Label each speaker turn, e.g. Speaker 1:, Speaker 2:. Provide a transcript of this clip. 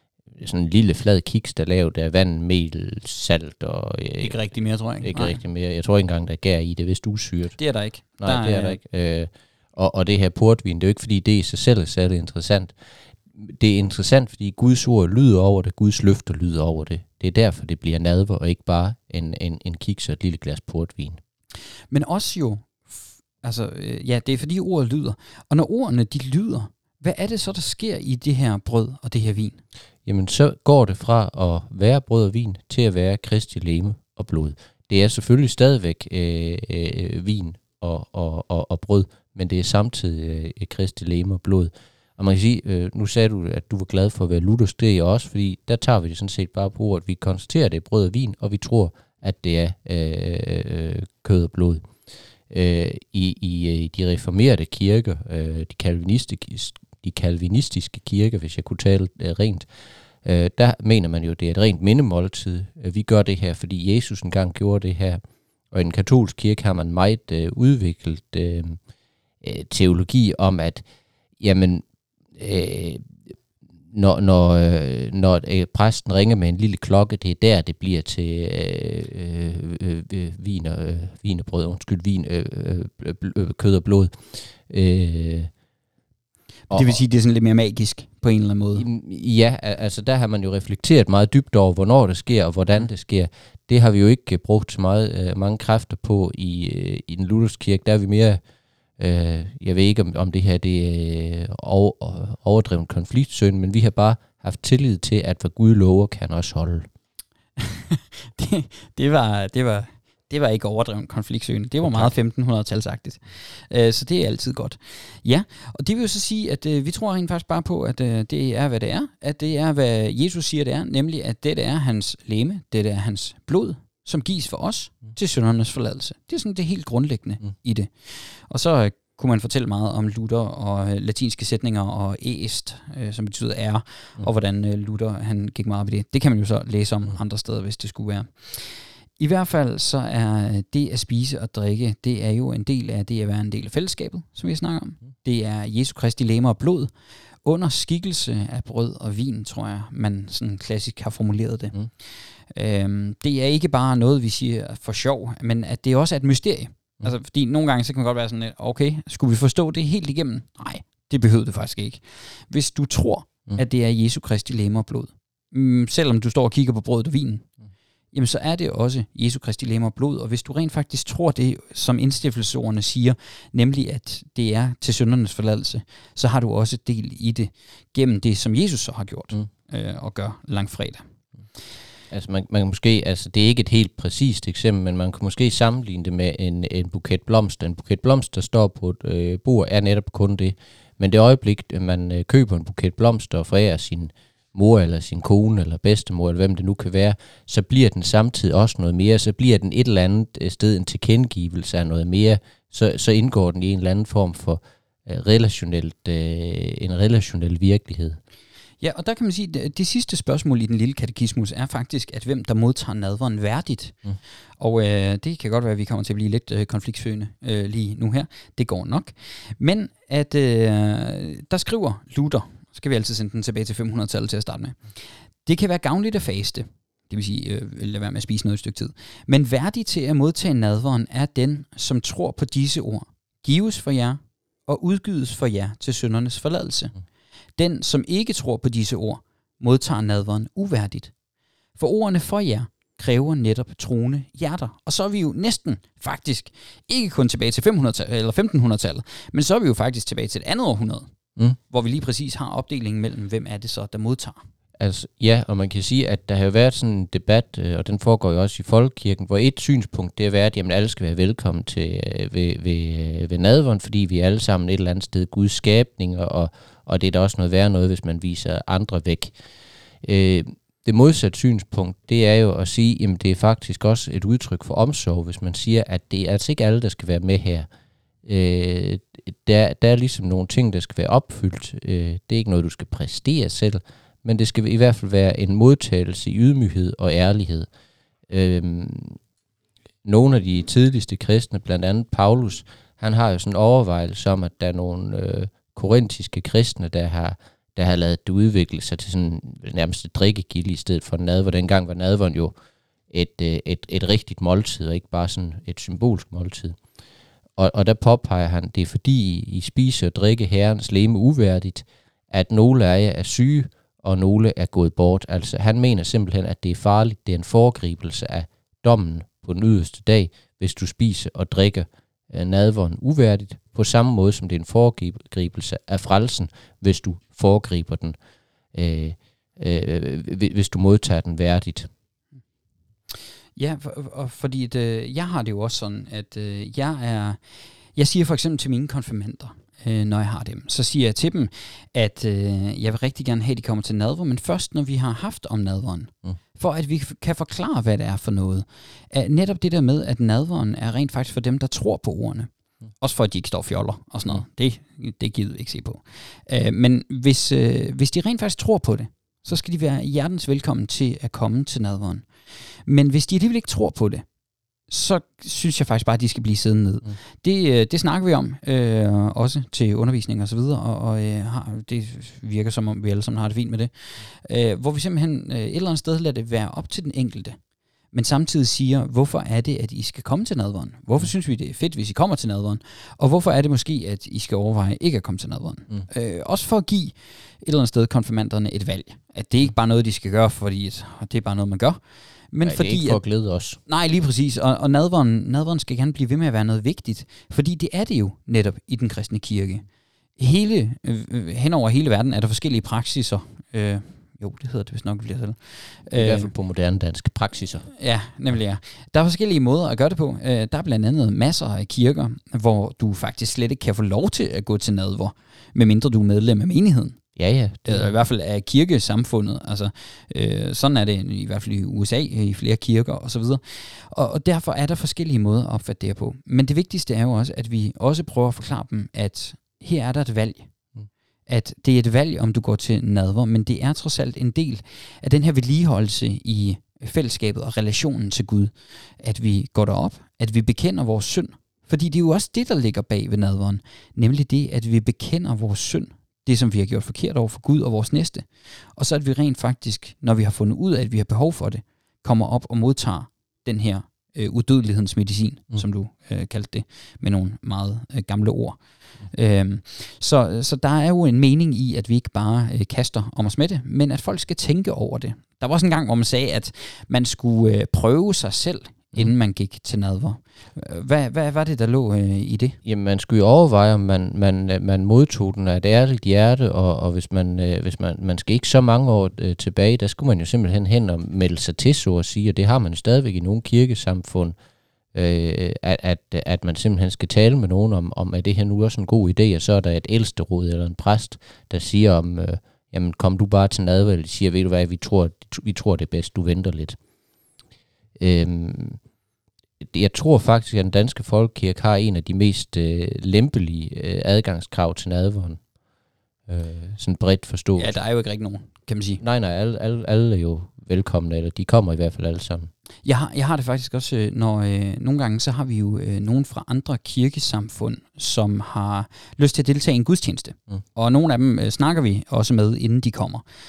Speaker 1: sådan en lille flad kiks, der lavet af vand, mel, salt og...
Speaker 2: Øh, ikke rigtig mere, tror jeg.
Speaker 1: Ikke Nej. rigtig mere. Jeg tror ikke engang, der er gær i. Det er vist usyret.
Speaker 2: Det er der ikke.
Speaker 1: Nej, der det er, er der ikke. Øh, og, og det her portvin, det er jo ikke, fordi det i sig selv er særlig interessant. Det er interessant, fordi Guds ord lyder over det, Guds løfter lyder over det. Det er derfor, det bliver nadver, og ikke bare en, en, en kiks og et lille glas portvin.
Speaker 2: Men også jo, altså, øh, ja, det er fordi ordet lyder. Og når ordene, de lyder, hvad er det så, der sker i det her brød og det her vin?
Speaker 1: Jamen så går det fra at være brød og vin til at være Kristi leme og blod. Det er selvfølgelig stadigvæk øh, øh, vin og, og, og, og brød, men det er samtidig øh, Kristi leme og blod. Og man kan sige, øh, nu sagde du, at du var glad for at være Luthers, det er jeg også, fordi der tager vi det sådan set bare på ordet. Vi konstaterer, at det er brød og vin, og vi tror, at det er øh, øh, kød og blod. Øh, i, i, øh, I de reformerede kirker, øh, de, kalvinistiske, de kalvinistiske kirker, hvis jeg kunne tale øh, rent, øh, der mener man jo, det er et rent mindemåltid. Vi gør det her, fordi Jesus engang gjorde det her. Og i den katolske kirke har man meget øh, udviklet øh, øh, teologi om, at jamen, øh, når, når, øh, når øh, præsten ringer med en lille klokke, det er der, det bliver til øh, øh, øh, vin, og, øh, vin og brød, undskyld, vin, øh, øh, øh, øh, kød og blod. Øh, og-
Speaker 2: Det vil sige, det er sådan lidt mere magisk på en eller anden måde.
Speaker 1: Ja, al- altså der har man jo reflekteret meget dybt over, hvornår det sker og hvordan det sker. Det har vi jo ikke øh, brugt så meget, øh, mange kræfter på i, øh, i den lutherske kirke. Der er vi mere, øh, jeg ved ikke om, om det her det er øh, over, overdrevet konfliktsøn, men vi har bare haft tillid til, at hvad Gud lover, kan også holde.
Speaker 2: det, det, var, det, var, det var ikke overdrevet konfliktsøgende. Det var meget 1500-talsagtigt. Øh, så det er altid godt. Ja, og det vil jo så sige, at øh, vi tror rent faktisk bare på, at øh, det er, hvad det er. At det er, hvad Jesus siger, det er. Nemlig, at det er hans læme, det er hans blod, som gives for os
Speaker 1: Mm.
Speaker 2: til syndernes forladelse. Det er sådan det helt grundlæggende
Speaker 1: Mm.
Speaker 2: i det. Og så øh, kunne man fortælle meget om Luther og øh, latinske sætninger og est, øh, som betyder er,
Speaker 1: Mm.
Speaker 2: mm. og hvordan øh, Luther han gik meget op i det. Det kan man jo så læse om
Speaker 1: Mm.
Speaker 2: andre steder, hvis det skulle være. I hvert fald så er det at spise og drikke, det er jo en del af det at være en del af fællesskabet, som vi snakker om.
Speaker 1: Mm.
Speaker 2: Det er Jesu Kristi læme og blod, under skikkelse af brød og vin, tror jeg, man sådan klassisk har formuleret det.
Speaker 1: Mm.
Speaker 2: Øhm, det er ikke bare noget, vi siger for sjov, men at det også er et mysterie.
Speaker 1: Mm.
Speaker 2: Altså, fordi nogle gange, så kan man godt være sådan lidt, okay, skulle vi forstå det helt igennem? Nej, det behøvede det faktisk ikke. Hvis du tror,
Speaker 1: Mm.
Speaker 2: at det er Jesu Kristi læme og blod, mm, selvom du står og kigger på brødet og vinen. Jamen så er det også Jesu Kristi læme og blod, og hvis du rent faktisk tror det, som indstiftelsesordene siger, nemlig at det er til syndernes forladelse, så har du også del i det gennem det, som Jesus så har gjort
Speaker 1: Mm.
Speaker 2: øh, og gør langfredag.
Speaker 1: Altså man, man kan måske, altså det er ikke et helt præcist eksempel, men man kan måske sammenligne det med en, en buket blomster. En buket blomster, der står på et øh, bord, er netop kun det. Men det øjeblik, man øh, køber en buket blomster og forærer sin mor eller sin kone eller bedstemor, eller hvem det nu kan være, så bliver den samtidig også noget mere. Så bliver den et eller andet øh, sted en tilkendegivelse af noget mere. Så, så indgår den i en eller anden form for øh, relationelt, øh, en relationel virkelighed.
Speaker 2: Ja, og der kan man sige, at det sidste spørgsmål i den lille katekismus er faktisk, at hvem der modtager nadveren værdigt.
Speaker 1: Mm.
Speaker 2: Mm. Og øh, det kan godt være, at vi kommer til at blive lidt øh, konfliktsøgende øh, lige nu her. Det går nok. Men at øh, der skriver Luther, skal vi altid sende den tilbage til 500-tallet til at starte med. Det kan være gavnligt at faste, det vil sige, øh, lade være med at spise noget et stykke tid. Men værdig til at modtage nadveren er den, som tror på disse ord. Gives for jer, og udgydes for jer til syndernes forladelse.
Speaker 1: Mm.
Speaker 2: Den, som ikke tror på disse ord, modtager nadveren uværdigt. For ordene for jer kræver netop troende hjerter. Og så er vi jo næsten faktisk ikke kun tilbage til 500 eller 1500-tallet, men så er vi jo faktisk tilbage til et andet århundrede,
Speaker 1: Mm.
Speaker 2: hvor vi lige præcis har opdelingen mellem, hvem er det så, der modtager.
Speaker 1: Altså, ja, og man kan sige, at der har jo været sådan en debat, øh, og den foregår jo også i Folkekirken, hvor et synspunkt, det har været, at jamen, alle skal være velkommen til, øh, ved, ved, øh, ved nadveren, fordi vi er alle sammen et eller andet sted Guds skabning, og, og det er da også noget værre noget, hvis man viser andre væk. Øh, det modsatte synspunkt, det er jo at sige, at det er faktisk også et udtryk for omsorg, hvis man siger, at det er altså ikke alle, der skal være med her. Øh, der, der er ligesom nogle ting, der skal være opfyldt. Øh, det er ikke noget, du skal præstere selv, men det skal i hvert fald være en modtagelse i ydmyghed og ærlighed. Øh, nogle af de tidligste kristne, blandt andet Paulus, han har jo sådan en overvejelse om, at der er nogle øh, korintiske kristne, der har, der har lavet det udvikle sig til sådan nærmest et drikkegilde i stedet for nadver. Dengang var nadveren jo et, øh, et, et rigtigt måltid, og ikke bare sådan et symbolsk måltid. Og, og der påpeger han, det er fordi I spiser og drikke herrens leme uværdigt, at nogle af jer er syge, og nogle er gået bort. Altså han mener simpelthen, at det er farligt, det er en foregribelse af dommen på den yderste dag, hvis du spiser og drikker øh, nadveren uværdigt, på samme måde som det er en foregribelse af frelsen, hvis du foregriber den, øh, øh, øh hvis du modtager den værdigt.
Speaker 2: Ja, for, og fordi det, jeg har det jo også sådan, at øh, jeg er... Jeg siger for eksempel til mine konfirmander, øh, når jeg har dem, så siger jeg til dem, at øh, jeg vil rigtig gerne have, at de kommer til nadver, men først når vi har haft om nadveren. Mm. For at vi kan forklare, hvad det er for noget. At netop det der med, at nadveren er rent faktisk for dem, der tror på ordene. Mm. Også for, at de ikke står fjoller og sådan noget. Det, det gider vi ikke se på. Øh, men hvis, øh, hvis de rent faktisk tror på det, så skal de være hjertens velkommen til at komme til nadveren. Men hvis de alligevel ikke tror på det, så synes jeg faktisk bare, at de skal blive siddende ned. Mm. Det, øh, det snakker vi om, øh, også til undervisning og så videre, og, og øh, det virker som om, vi alle sammen har det fint med det. Øh, hvor vi simpelthen øh, et eller andet sted lader det være op til den enkelte, men samtidig siger, hvorfor er det, at I skal komme til nadveren? Hvorfor mm. synes vi, det er fedt, hvis I kommer til nadveren? Og hvorfor er det måske, at I skal overveje ikke at komme til nadveren? Mm. Øh, også for at give et eller andet sted konfirmanderne et valg. At det ikke bare noget, de skal gøre, fordi det er bare noget, man gør,
Speaker 1: men Nej, fordi, det er ikke for at glæde os.
Speaker 2: Nej, lige præcis. Og, og nadveren, nadveren skal gerne blive ved med at være noget vigtigt. Fordi det er det jo netop i den kristne kirke. Hele, øh, hen over hele verden er der forskellige praksiser. Øh, jo, det hedder det hvis nok, bliver
Speaker 1: det. I øh, hvert fald på moderne dansk praksiser.
Speaker 2: Ja, nemlig ja. Der er forskellige måder at gøre det på. Øh, der er blandt andet masser af kirker, hvor du faktisk slet ikke kan få lov til at gå til nadver, medmindre du er medlem af menigheden.
Speaker 1: Ja, ja.
Speaker 2: Det er i hvert fald af kirkesamfundet. Altså, øh, sådan er det i hvert fald i USA, i flere kirker osv. Og, og, og derfor er der forskellige måder at opfatte det på. Men det vigtigste er jo også, at vi også prøver at forklare dem, at her er der et valg. Mm. At det er et valg, om du går til nadver, men det er trods alt en del af den her vedligeholdelse i fællesskabet og relationen til Gud. At vi går derop, at vi bekender vores synd. Fordi det er jo også det, der ligger bag ved nadveren. Nemlig det, at vi bekender vores synd det, som vi har gjort forkert over for Gud og vores næste. Og så at vi rent faktisk, når vi har fundet ud af, at vi har behov for det, kommer op og modtager den her øh, udødelighedens medicin, mm. som du øh, kaldte det, med nogle meget øh, gamle ord. Mm. Øhm, så, så der er jo en mening i, at vi ikke bare øh, kaster om os med det, men at folk skal tænke over det. Der var også en gang, hvor man sagde, at man skulle øh, prøve sig selv Mm. inden man gik til nadver. Hvad, hvad var det, der lå øh, i det?
Speaker 1: Jamen, man skulle jo overveje, om man, man, øh, man modtog den af et ærligt hjerte, og, og hvis, man, øh, hvis man, man skal ikke så mange år øh, tilbage, der skulle man jo simpelthen hen og melde sig til, så at sige, og det har man stadigvæk i nogle kirkesamfund, øh, at, at, at man simpelthen skal tale med nogen om, om, at det her nu også en god idé, og så er der et ældsteråd eller en præst, der siger om, øh, jamen kom du bare til nadver, eller siger, ved du hvad, vi tror, vi tror det er bedst, du venter lidt. Øhm, jeg tror faktisk, at den danske folkekirke har en af de mest øh, lempelige øh, adgangskrav til nadveren. Øh, sådan bredt forstået.
Speaker 2: Ja, der er jo ikke rigtig nogen, kan man sige.
Speaker 1: Nej, nej, alle, alle, alle er jo velkomne, eller de kommer i hvert fald alle sammen.
Speaker 2: Jeg har, jeg har det faktisk også, øh, når øh, nogle gange, så har vi jo øh, nogen fra andre kirkesamfund, som har lyst til at deltage i en gudstjeneste. Mm. Og nogle af dem øh, snakker vi også med, inden de kommer.